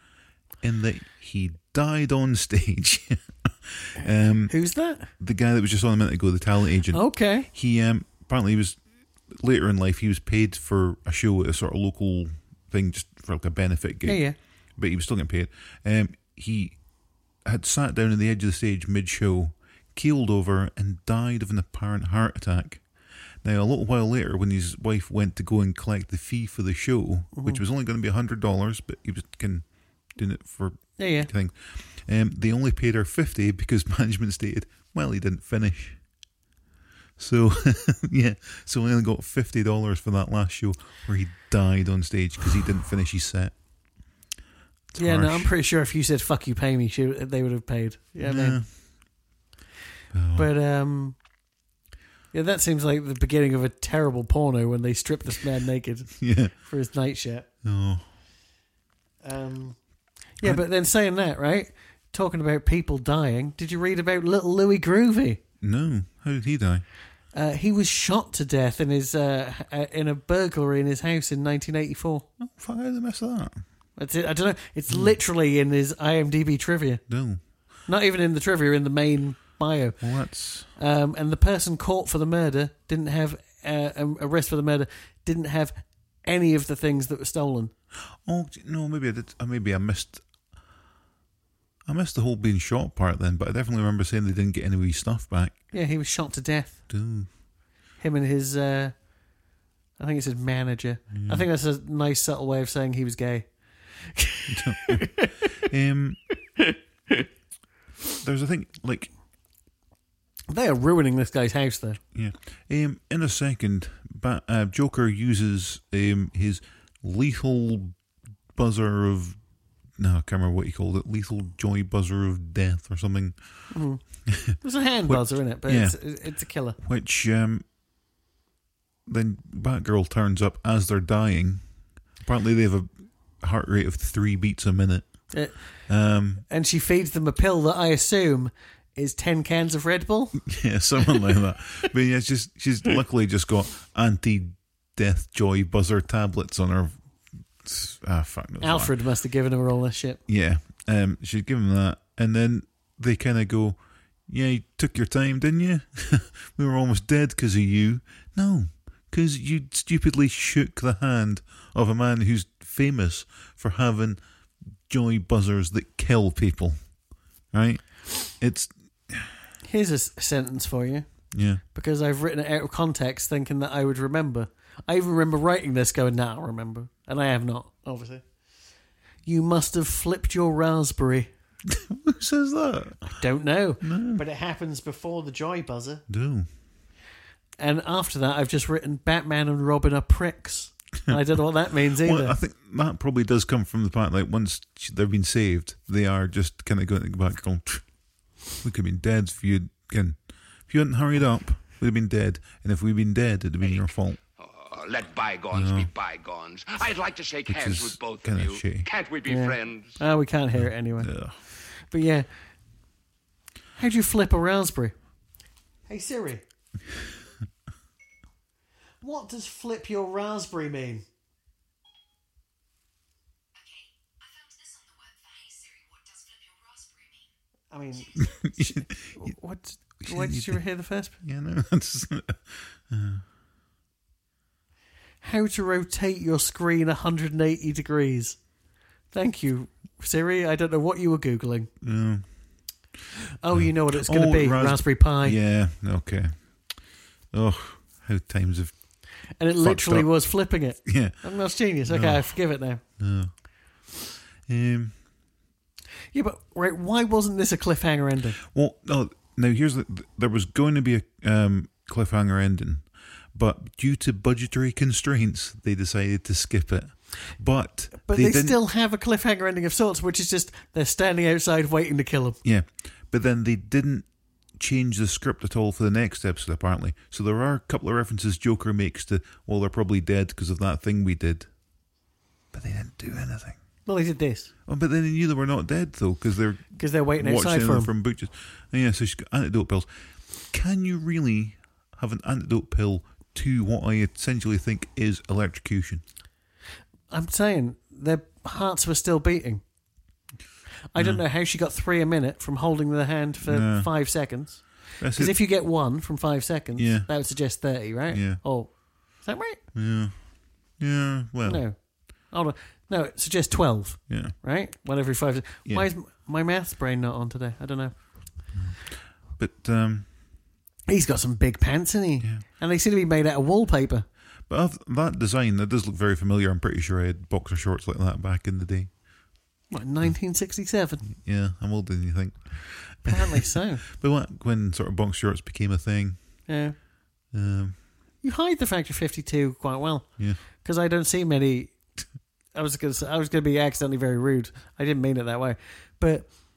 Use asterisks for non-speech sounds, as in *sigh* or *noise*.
in that he died on stage. *laughs* um, Who's that? the guy that was just on a minute ago, the talent agent. Okay. He um, apparently he was later in life. He was paid for a show at a sort of local thing, just for like a benefit gig. Yeah, yeah. But he was still getting paid. Um, he had sat down on the edge of the stage mid-show, keeled over, and died of an apparent heart attack. Now, a little while later, when his wife went to go and collect the fee for the show, Mm-hmm. which was only going to be hundred dollars, but he was kind of doing it for Yeah, yeah. thing. Um, they only paid her fifty because *laughs* management stated, "Well, he didn't finish." So, *laughs* yeah, so we only got fifty dollars for that last show where he died on stage because he didn't finish his set. It's Yeah, no, harsh. I'm pretty sure if you said "fuck you, pay me," she, they would have paid. Yeah, I mean. But um, yeah, that seems like the beginning of a terrible porno when they strip this man naked yeah, Oh, for his night shirt. no, Um, yeah, but then saying that, right? Talking about people dying. Did you read about Little Louis Groovy? no. How did he die? Uh, he was shot to death in his uh, h- in a burglary in his house in 1984. Oh, fuck! How did I miss that? That's it. I don't know. It's literally in his IMDb trivia. No. Not even in the trivia, in the main bio. Well, that's Um, and the person caught for the murder didn't have uh, um, arrest for the murder didn't have any of the things that were stolen. oh d- no. Maybe I did. uh, Maybe I missed. I missed the whole being shot part then, but I definitely remember saying they didn't get any of his stuff back. Yeah, he was shot to death. Dude. Him and his, uh, I think it's his manager. I think that's a nice subtle way of saying he was gay. Um, there's a thing like They are ruining this guy's house, though. yeah. Um, in a second, ba- uh, Joker uses um his lethal buzzer of no, I can't remember what he called it. Lethal joy buzzer of death or something. It's a hand buzzer, isn't it? But yeah. it's, it's a killer. Which um, then Batgirl turns up as they're dying. Apparently, they have a heart rate of three beats a minute. It, Um, and she feeds them a pill that I assume is 10 cans of Red Bull. *laughs* yeah, something like that. But yeah, it's just she's luckily just got anti-death joy buzzer tablets on her. Ah, fuck knows what. Alfred must have given her all this shit. Yeah, um, she's given that, and then they kind of go, "Yeah, you took your time, didn't you? *laughs* we were almost dead because of you. No, because you stupidly shook the hand of a man who's famous for having joy buzzers that kill people. Right? It's Here's a s- sentence for you yeah, because I've written it out of context thinking that I would remember. I even remember writing this going, nah, I'll remember. And I have not, obviously. You must have flipped your raspberry. who says that? Don't know. But it happens before the joy buzzer. Do And after that, I've just written Batman and Robin are pricks. And I don't know what that means either. well, I think that probably does come from the fact like once she- they've been saved, they are just kind of going back going, "Pfft, we could have been dead if you again, if you hadn't hurried up, we'd have been dead, and if we'd been dead, it'd have been your fault. Oh, let bygones be bygones. I'd like to shake Which hands is with both of kinda you. shitty. Can't we be Yeah. friends? Oh, we can't hear it anyway. Ugh. But yeah. How'd you flip a raspberry? Hey Siri. *laughs* what does flip your raspberry mean? Okay, I found this on the web for Hey Siri, what does flip your raspberry mean? I mean, what? Why did you hear the first? Yeah, no, *laughs* that's, How to rotate your screen 180 degrees. Thank you, Siri. I don't know what you were googling. no. Oh, you know what it's going to Oh, be: ras- Raspberry Pi. yeah, okay. Oh, how times have And it Fucked literally up. was flipping it. yeah. I'm not genius. Okay, I forgive it now. Um, Yeah, but right, why wasn't this a cliffhanger ending? Well, no. Now here's the, there was going to be a um, cliffhanger ending, but due to budgetary constraints, they decided to skip it. But But they, didn't, still have a cliffhanger ending of sorts, which is just they're standing outside waiting to kill him. yeah. But then they didn't change the script at all for the next episode. Apparently, so there are a couple of references Joker makes to well, they're probably dead because of that thing we did. But they didn't do anything. Well, they did this Oh, but then they knew they were not dead though because they're because they're waiting outside watching for them him. from butchers. And yeah, so she's got antidote pills. Can you really have an antidote pill to what I essentially think is electrocution? I'm saying their hearts were still beating. I don't know how she got three a minute from holding the hand for No. five seconds. That's Because it. if you get one from five seconds, Yeah. that would suggest thirty, right? Yeah. Oh, is that right? yeah, well, No. Hold on. No, it suggests twelve, yeah. right? One every five. Yeah. Why is m- my maths brain not on today? I don't know. But um, He's got some big pants, isn't he? And they seem to be made out of wallpaper. but of that design that does look very familiar. I'm pretty sure I had boxer shorts like that back in the day. What, 1967. Yeah, I'm older than you think. Apparently so. But when- when sort of boxer shorts became a thing, Yeah. um, You hide the fact you're 52 quite well. yeah, Because I don't see many. I was gonna. Say, I was gonna be accidentally very rude. I didn't mean it that way, but